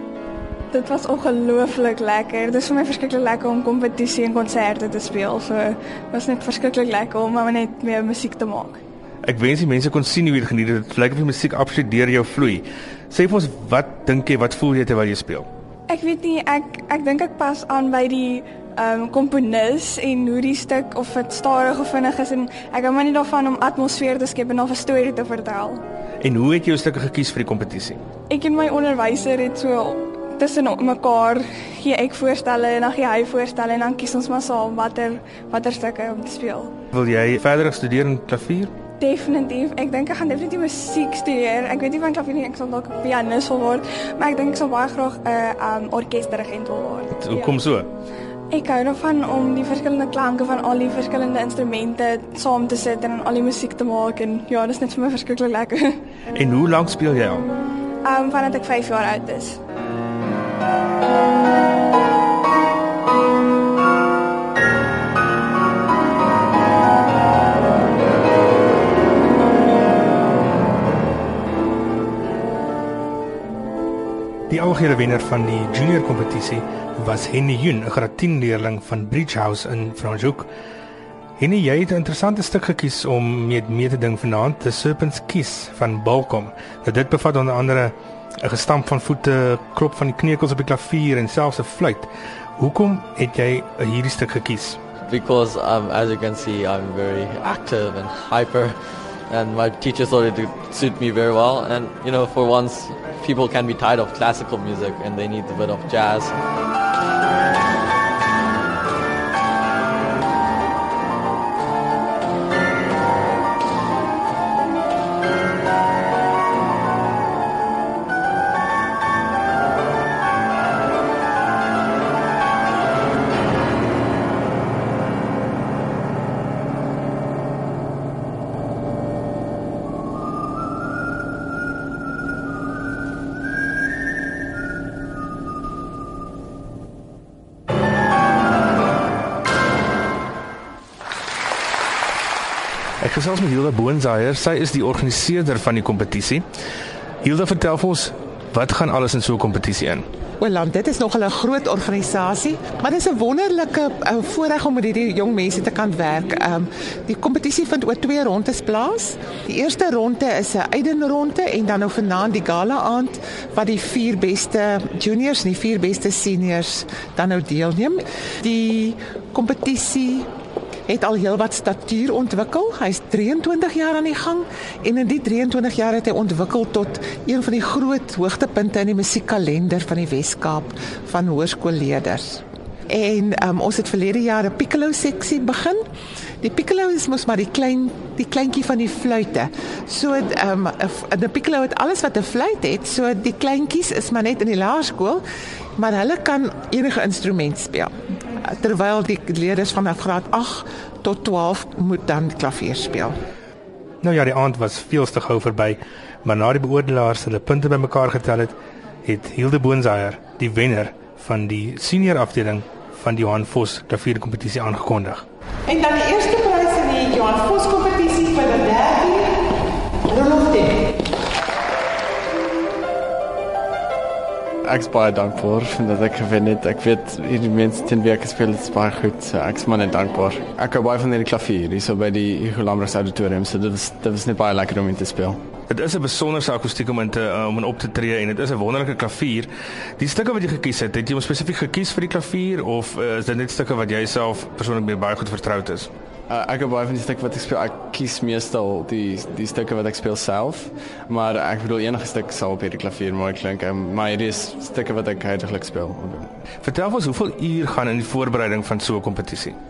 Dit was ongelooflik lekker. Dit is vir my verskriklik lekker om kompetisie en konserte te speel. So was net verskriklik lekker om net meer musiek te maak. Ek wens die mense kon sien hoe jy dit geniet het. Dit lyk of die musiek absoluut deur jou vloei. Sê vir ons, wat dink jy, wat voel jy terwyl jy speel? Ek weet nie, ek ek dink ek pas aan by die ehm um, komponis en hoe die stuk of dit stadig of vinnig is en ek hou maar nie daarvan om atmosfeer te skep en 'n storie te vertel. En hoe het jy jou stukke gekies vir die kompetisie? Ek en my onderwyser het so tussen mekaar gee ek voorstelle en dan gee hy voorstelle en dan kies ons maar saam watter watter stukke om te speel. Wil jy verder studeer in klavier? Definitief. Ek dink ek gaan definitief musiek studeer. Ek weet nie van klavier nie, ek sal dalk 'n pianis wil word, maar ek dink ek sal baie graag 'n uh, um orkesdirigent wil word. Hoekom so? Ek hou daarvan om die verskillende klanke van al die verskillende instrumente saam te sit en al die musiek te maak en ja, dit is net vir my verskriklik lekker. En hoe lank speel jy al? Um, vandat ek 5 jaar oud is. Die algehele wenner van die junior kompetisie was Henny Jun, 'n graad 10 leerling van Bridgehouse in Franschhoek. Henny, jy het 'n interessante stuk gekies om mee mee te ding vanaand, The Serpent's Kiss van Balcom. Nou dit bevat onder andere 'n gestamp van voete, klop van die kneukels op die klavier en selfs 'n fluit. Hoekom het jy hierdie stuk gekies? Because um, as you can see, I'm very active and hyper, and my teacher thought it would suit me very well. And you know, for once, people can be tired of classical music and they need a bit of jazz. Gesels met Hilda Boonsaier. Sy is die organiseerder van die kompetisie. Hilda, vertel vir ons wat gaan alles in so 'n kompetisie in? Wel, dit is nogal 'n groot organisasie, maar dit is 'n wonderlike uh, voorreg om met hierdie jong mense te kan werk. Ehm um, die kompetisie vind oor twee rondes plaas. Die eerste ronde is 'n eidenronde en dan nou vanaand die gala aand wat die vier beste juniors en die vier beste seniors dan nou deelneem. Die kompetisie het al heelwat statuur ontwikkel. Hy's 23 jaar aan die gang en in die 23 jaar het hy ontwikkel tot een van die groot hoogtepunte in die musiekkalender van die Wes-Kaap van hoërskoolleerders. En um, ons het verlede jaar 'n piccolo seksie begin. Die piccolo is mos maar die klein die kleintjie van die fluitte. So ehm um, 'n piccolo het alles wat 'n fluit het. So die kleintjies is maar net in die laerskool, maar hulle kan enige instrument speel terwyl die leerders van graad 8 tot 12 moet dan klavier speel. Nou ja, die aand was veel te gou verby, maar na die beoordelaars hulle punte bymekaar getel het, het Hilde Boonsaier, die wenner van die senior afdeling van die Johan Vos klavierkompetisie aangekondig. En dan die eerste Ek's baie dankbaar dat ek gewen het. Ek weet hierdie mense teen wie ek gespeel het, is baie goed. So ek's maar net dankbaar. Ek hou baie van hierdie klavier hier so by die Hugo Lambers Auditorium. So dit was dit was net baie lekker om in te speel. Dit is 'n besonderse akoestiek om in te om in op te tree en dit is 'n wonderlike klavier. Die stukke wat jy gekies het, het jy hom spesifiek gekies vir die klavier of uh, is dit net stukke wat jy self persoonlik baie goed vertroud is? Uh, ek het baie van die stukke wat ek speel, ek kies meestal die die stukke wat ek speel self, maar ek bedoel enige stuk sal op hierdie klavier mooi klink. Um, maar hierdie is stukke wat ek heidaglik speel. Vertel ons hoeveel uur gaan in die voorbereiding van so 'n kompetisie?